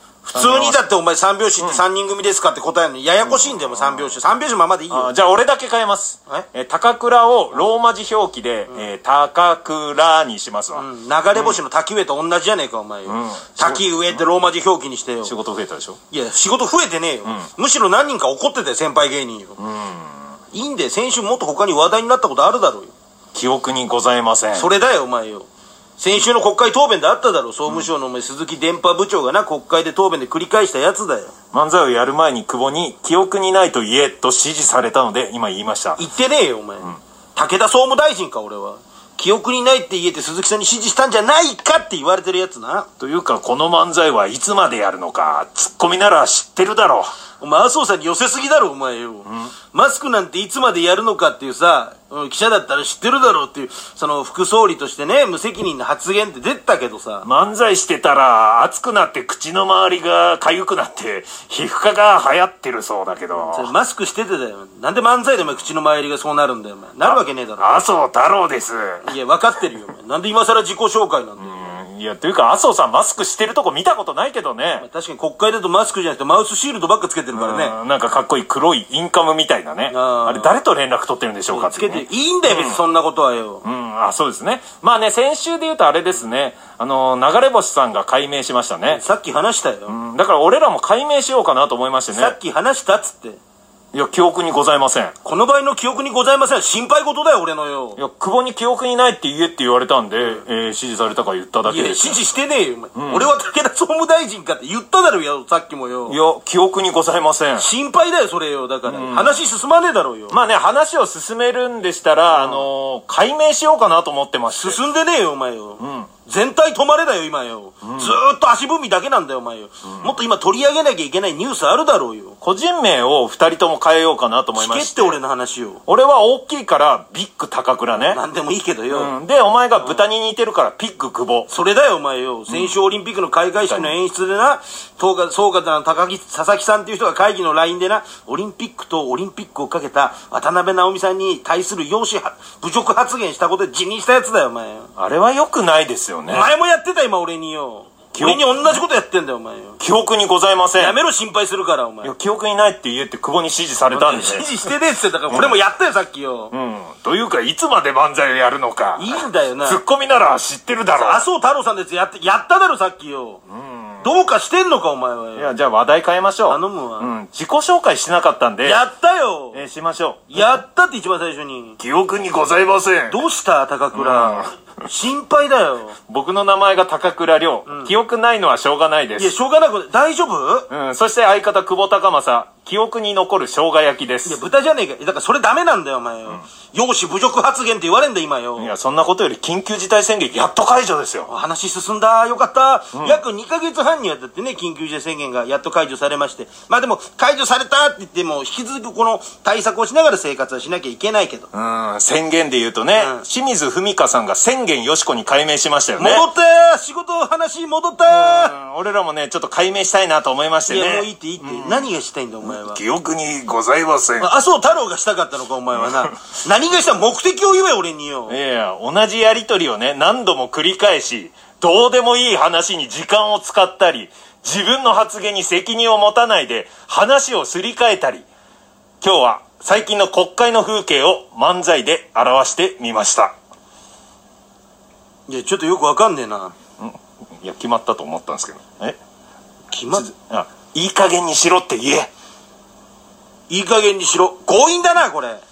普通にだってお前三拍子って三人組ですかって答えるのにややこしいんだよ、もう三拍子。三拍子ままでいいあよ。じゃあ俺だけ変えます。えー高倉をローマ字表記で、えー高倉にしますわ、うん流れ星の滝上と同じじゃねえか、お前よ。滝上ってローマ字表記にしてよ仕。事増えたでしょいや、仕事増えてねえよ。むしろ何人か怒ってたよ、先輩芸人よ。いいんだよ、先週もっと他に話題になったことあるだろうよ。記憶にございません。それだよ、お前よ。先週の国会答弁であっただろ、総務省のお前、鈴木電波部長がな、国会で答弁で繰り返したやつだよ。漫才をやる前に久保に、記憶にないと言えと指示されたので、今言いました。言ってねえよ、お前。武田総務大臣か、俺は。記憶にないって言えて鈴木さんに指示したんじゃないかって言われてるやつな。というか、この漫才はいつまでやるのか、ツッコミなら知ってるだろお前、麻生さんに寄せすぎだろ、お前よ。マスクなんていつまでやるのかっていうさ、うん記者だったら知ってるだろうっていう、その副総理としてね、無責任な発言って出てたけどさう。。漫才してたら、熱くなって口の周りが痒くなって、皮膚科が流行ってるそうだけど。それマスクしててだよ。なんで漫才でお前口の周りがそうなるんだよ、お前。なるわけねえだろ。麻生太郎です。いや、分かってるよ、お前。なんで今更自己紹介なんだよ。いや、というか、麻生さんマスクしてるとこ見たことないけどね。確かに国会だとマスクじゃなくてマウスシールドばっかつけてるからね。うんなんかかっこいい黒いインカムみたいなね。あーあれ誰と連絡取ってるんでしょうかっつていけうね、て、いいんだよ、別にそんなことはよ。うん、あ、そうですね。まあね、先週で言うとあれですね。あの、流れ星さんが解明しましたね。さっき話したよ。うんだから俺らも解明しようかなと思いましてさねっ。き話したっつって。いや、記憶にございません。いこの場合の記憶にございません。心配事だよ、俺のよ。や、久保に記憶にないって言えって言われたんで、えー指示されたから言っただいけや、で指す。示してねえよ、お前。俺は武田総務大臣かって言っただろよ、さっきもよい。や、記憶にございません。心配だよ、それよ。だから、話進まねえだろうよ。まあね、話を進めるんでしたら、あの、解明しようかなと思ってまして進んでねえよ、お前よ。全体止まれだよ、今よ。ずーっと足踏みだけなんだよ、お前よ。もっと今取り上げなきゃいけないニュースあるだろうよ。個人名を二人とも変えようかなと思い聞まけっし。てて俺の話を。俺は大きいからビッグ高倉ね。なんでもいいけどよ。うん。で、お前が豚に似てるからピッグ久保。それだよ、お前よ。先週オリンピックの開会式の演出でな、統括総括の高木、佐々木さんっていう人が会議の LINE でな、オリンピックとオリンピックをかけた渡辺直美さんに対する容姿は、侮辱発言したことで辞任したやつだよ、お前。あれは良くないですよねお。前もやってた、今俺によ。記憶俺に同じことやってんだよ、お前よ。記憶にございません。やめろ、心配するから、お前。いや、記憶にないって言えって久保に指示されたんで指。示してねえって言ってたから、俺もやったよ、さっきよ。うん。というか、いつまで漫才をやるのか。いいんだよな。ツッコミなら知ってるだろ麻。生太郎さんのやつやって、やっただろ、さっきよ。どうかしてんのか、お前はいよ。や、じゃあ話題変えましょう。頼むわうん。自己紹介しなかったんで、やったよえーしましょう。やったって一番最初に。記憶にございません。どうした高倉。心配だよ。僕の名前が高倉涼。記憶ないのはしょうがないですいや、。しょうがなく、大丈夫うん、そして相方、久保高政、記憶に残る生姜焼きでいや、す。豚じゃねえか。いやだからそれダメなんだよ、お前よ。容姿侮辱発言って言われんだ、今よい。や、そんなことより緊急事態宣言やっと解除ですよ。話進んだ。よかった。約2ヶ月半にわたってね、緊急事態宣言がやっと解除されまして。まあでも、解除されたって言っても、引き続きこの対策をしながら生活はしなきゃいけないけど。うん、宣言で言うとね、うん清水文香さんが宣言よしこに改名しましたよね。戻ったー仕事話戻ったうん、俺らもね、ちょっと改名したいなと思いまーしていね。や、もういいっていいって。何がしたいんだ、お前は。記憶にございません。麻生太郎がしたかったのか、お前は な。何がした目的を言え、俺によい。やいや、同じやりとりをね、何度も繰り返し、どうでもいい話に時間を使ったり、自分の発言に責任を持たないで、話をすり替えたり、今日は最近の国会の風景を漫才で表してみました。いや、ちょっとよくわかんねえな。いや決まったと思ったんですけどえ決まっ、あいい加減にしろって言えいい加減にしろ。強引だな、これ。